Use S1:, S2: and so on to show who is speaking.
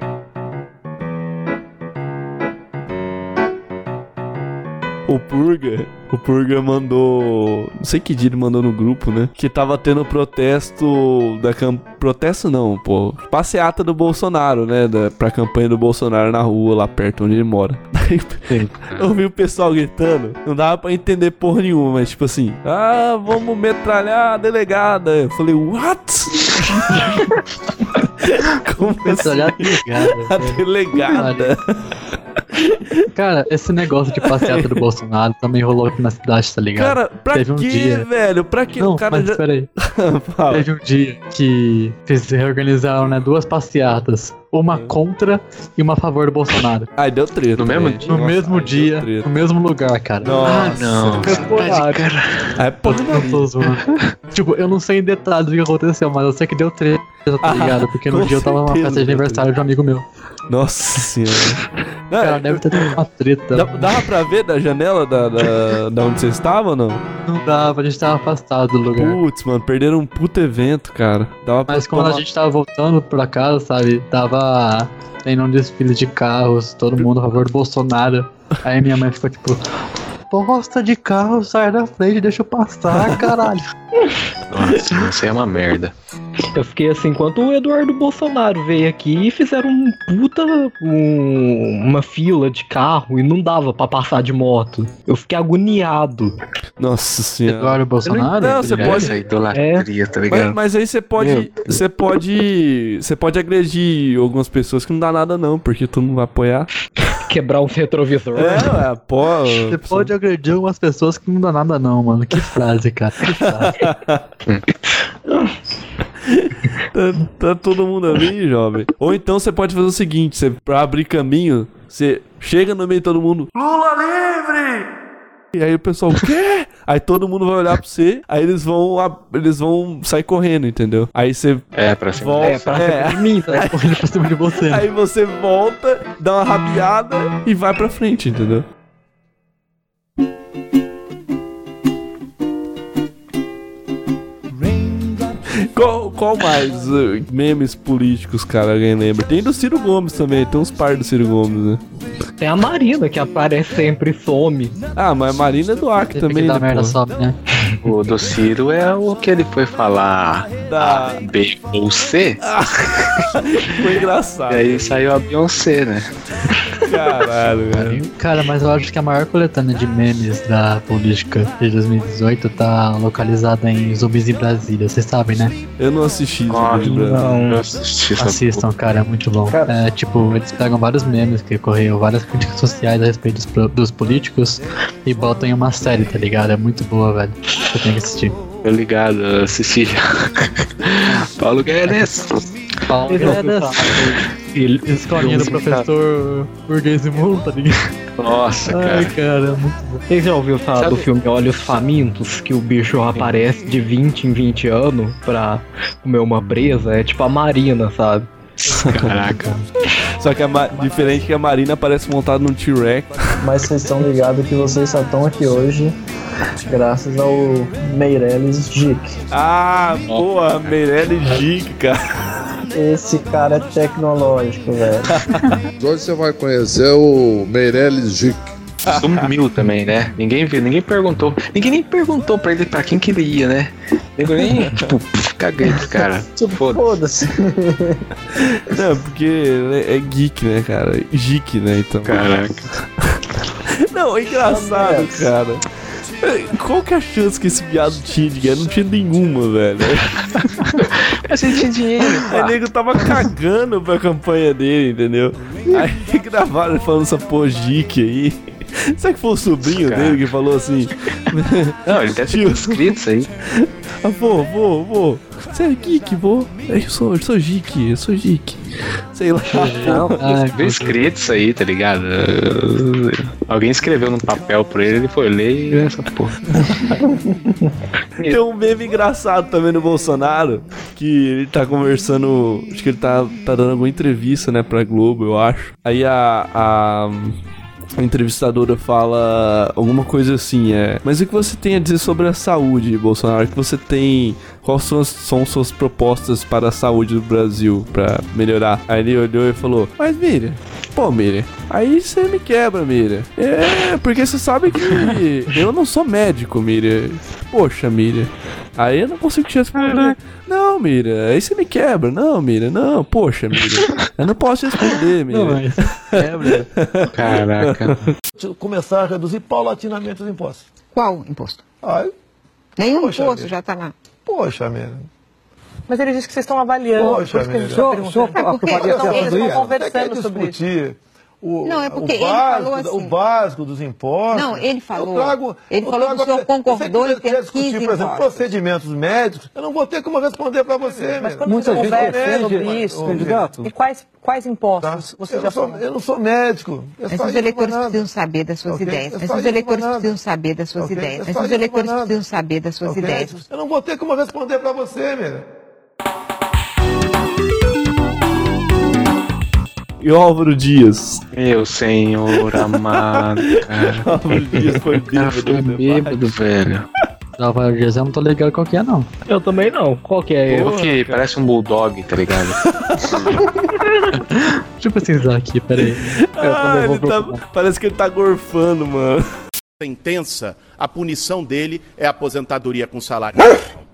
S1: O Purga, o Purga mandou. Não sei que dia ele mandou no grupo, né? Que tava tendo protesto da camp... Protesto não, pô. Passeata do Bolsonaro, né? Da, pra campanha do Bolsonaro na rua, lá perto onde ele mora. Daí eu vi o pessoal gritando. Não dava pra entender porra nenhuma, mas tipo assim: Ah, vamos metralhar a delegada. Eu falei, what? Como
S2: Metralhar
S1: assim?
S2: a delegada,
S1: A
S2: velho.
S1: delegada.
S2: Cara, esse negócio de passeata do Bolsonaro também rolou aqui na cidade, tá ligado?
S1: Cara, pra
S2: Teve um
S1: quê,
S2: dia.
S1: velho? Pra quê?
S2: Não,
S1: o cara
S2: mas
S1: já.
S2: peraí. Teve um dia que eles reorganizaram, né, duas passeatas. Uma contra e uma a favor do Bolsonaro.
S1: Ai, deu treta.
S3: No mesmo dia?
S2: No
S1: Nossa,
S2: mesmo
S1: ai,
S2: dia, no mesmo lugar, cara.
S1: Nossa.
S3: não.
S2: mesmo horário.
S1: É, pô,
S2: tô zoando. tipo, eu não sei em detalhes o que aconteceu, mas eu sei que deu treta, tá
S1: Ah,
S2: ligado? Porque no
S1: com
S2: dia eu tava numa festa de aniversário de um amigo meu.
S1: Nossa senhora. Não,
S2: Cara, deve ter tido uma treta.
S1: dá- dava pra ver da janela da, da, da onde você estava ou não?
S2: Não dava, a gente tava afastado do lugar.
S1: Putz, mano, perderam um puto evento, cara. Dava
S2: Mas quando a
S1: tomar-
S2: gente tava voltando pra casa, sabe, tava tendo um desfile de carros, todo mundo a favor do Bolsonaro. Aí minha mãe ficou tipo, bosta de carro, sai da frente, deixa eu passar, caralho.
S3: Nossa, isso aí é uma merda.
S4: Eu fiquei assim, enquanto o Eduardo Bolsonaro veio aqui e fizeram um puta um- uma fila de carro e não dava pra passar de moto. Eu fiquei agoniado.
S1: Nossa senhora.
S2: Eduardo Bolsonaro?
S1: Não, você
S3: É
S1: pode.
S3: essa idolatria, tá
S1: Mas,
S3: ligado?
S1: mas aí você pode. Você pode. Você pode agredir algumas pessoas que não dá nada, não, porque tu não vai apoiar.
S4: Quebrar uns retrovisores.
S1: É, ué, pô.
S2: Você pode agredir algumas pessoas que não dá nada não, mano. Que frase, cara. Que frase.
S1: Tá, tá todo mundo ali, jovem. Ou então você pode fazer o seguinte: você, pra abrir caminho, você chega no meio de todo mundo. Lula livre! E aí o pessoal, o quê? Aí todo mundo vai olhar pra você, aí eles vão, eles vão sair correndo, entendeu? Aí você
S3: É, pra cima.
S1: volta.
S4: É, pra
S1: é.
S4: cima de mim, tá?
S2: Correndo pra cima de você.
S1: Aí você volta, dá uma rabiada e vai pra frente, entendeu? Qual, qual mais uh, memes políticos, cara, alguém lembra? Tem do Ciro Gomes também, tem uns par do Ciro Gomes, né?
S4: Tem a Marina que aparece sempre e some.
S1: Ah, mas a Marina é do Acre
S2: Teve
S1: também, né,
S2: dar merda só, né?
S3: O do Ciro é o que ele foi falar
S1: Da...
S3: B ou C,
S1: Foi
S3: e
S1: engraçado.
S3: aí saiu a Beyoncé, né?
S1: Caralho, velho.
S2: Cara, mas eu acho que a maior coletânea de memes da política de 2018 tá localizada em Zumbis em Brasília, vocês sabem, né?
S1: Eu não assisti
S3: Ah,
S1: de Brasil.
S3: Eu assisti
S2: Assistam, cara, é muito bom. É, tipo, eles pegam vários memes que ocorreram, várias críticas sociais a respeito dos, dos políticos e botam em uma série, tá ligado? É muito boa, velho. Você tem que assistir.
S3: Tô ligado, eu assisti já. Paulo Guedes.
S2: Paulo
S4: Ele,
S2: Escolinha do professor burguês imundo, tá ligado?
S3: Nossa,
S2: Ai,
S3: cara.
S2: cara, é muito bom.
S4: Vocês já ouviram falar
S3: Sabe-
S4: do filme Olhos Famintos? Que o bicho aparece de 20 em 20 anos pra comer uma presa? É tipo a Marina, sabe?
S3: Caraca.
S1: Só que a Ma- diferente que a Marina parece montada num T-Rex.
S5: Mas vocês estão ligados que vocês só estão aqui hoje graças ao Meirelles Dick.
S1: Ah, boa, Meirelles Dick, cara.
S5: Esse cara é tecnológico, velho.
S6: Hoje você vai conhecer o Meirelles Gic.
S3: Sumiu também, né? Ninguém viu, ninguém perguntou. Ninguém nem perguntou pra ele pra quem que ele ia, né? Ninguém nem, tipo, caguei esse cara.
S5: Tipo,
S3: Foda-se.
S5: foda-se.
S1: Não, porque é é geek, né, cara? Geek, né, então.
S3: Caraca.
S1: Não, é engraçado, cara. Qual que é a chance que esse viado tinha de ganhar? Não tinha nenhuma, velho.
S3: Mas ele tinha dinheiro.
S1: Aí o nego tava cagando pra campanha dele, entendeu? Aí gravaram ele falando essa porra geek aí. Será que foi o sobrinho
S3: Cara.
S1: dele que falou assim?
S3: Não, ele deve ter isso aí.
S1: Ah, vô, vô, vô. Você é geek, vô? Eu sou, eu sou geek, eu sou geek. Sei lá.
S3: Não,
S2: Ai,
S3: viu escrito isso aí, tá ligado? Alguém escreveu num papel por ele, ele foi ler e essa porra.
S1: Tem um meme engraçado também no Bolsonaro, que ele tá conversando, acho que ele tá, tá dando alguma entrevista, né, pra Globo, eu acho. Aí a, a, a entrevistadora fala alguma coisa assim, é... Mas o que você tem a dizer sobre a saúde, Bolsonaro? O que você tem... Quais são, as- são suas propostas para a saúde do Brasil, pra melhorar? Aí ele olhou e falou, mas Miriam, Pô, Miriam, aí você me quebra, Miriam. É, porque você sabe que eu não sou médico, Miriam. Poxa, Miriam. Aí eu não consigo te responder. Não, Miriam, aí você me quebra. Não, Miriam, não. Poxa, Miriam. Eu não posso te responder, Miriam. Quebra.
S3: Caraca.
S7: Começar a reduzir paulatinamente os impostos.
S8: Qual imposto?
S7: Ai,
S8: Nenhum
S7: Poxa
S8: imposto
S7: vida.
S8: já está lá.
S7: poxa, Miriam.
S9: Mas ele disse que vocês estão avaliando.
S7: Poxa,
S9: por isso que a gente
S7: Miriam.
S9: perguntando.
S8: É porque
S9: Eles
S8: eu-
S9: estão- eles estão
S7: Até
S9: conversando sobre isso.
S7: O,
S8: Não, é porque
S7: o
S8: ele
S7: básico,
S8: assim-
S7: O básico dos impostos.
S8: Não, ele falou-
S7: Eu trago,
S8: ele
S7: eu
S8: falou que
S7: trago
S8: o senhor concordou
S7: se você
S8: em ter
S7: quiser discutir,
S8: 15
S7: por exemplo,
S8: impostos.
S7: procedimentos médicos, eu não vou ter como responder para você.
S9: Mas
S7: meu.
S9: quando
S7: Muita
S9: você conversa sobre isso,
S7: candidato.
S9: e quais, quais impostos você
S7: Eu
S9: já
S7: não, sou,
S9: falou?
S7: eu não sou médico. É
S8: Mas
S7: só
S8: os
S7: isso,
S8: eleitores precisam saber das suas
S7: Ok?
S8: ideias.
S7: É
S8: Mas
S7: só
S8: os
S7: isso,
S8: eleitores precisam saber das suas
S7: Ok?
S8: ideias.
S7: Isso,
S8: eleitores precisam saber das suas ideias.
S7: Eu não vou ter como responder para você, meu.
S1: E o Álvaro Dias?
S3: Meu senhor amado, cara.
S1: Álvaro Dias foi
S3: Cara, foi
S1: bêbado.
S3: bêbado, velho.
S2: Rafael Dias, eu não tô ligado qual que é, não.
S4: Eu também não. Qual que é ele?
S3: que parece um bulldog, tá ligado?
S2: Deixa eu pesquisar aqui, peraí.
S1: Ah, ele tá- parece que ele tá gorfando, mano.
S10: sentença, a punição dele é aposentadoria com salário.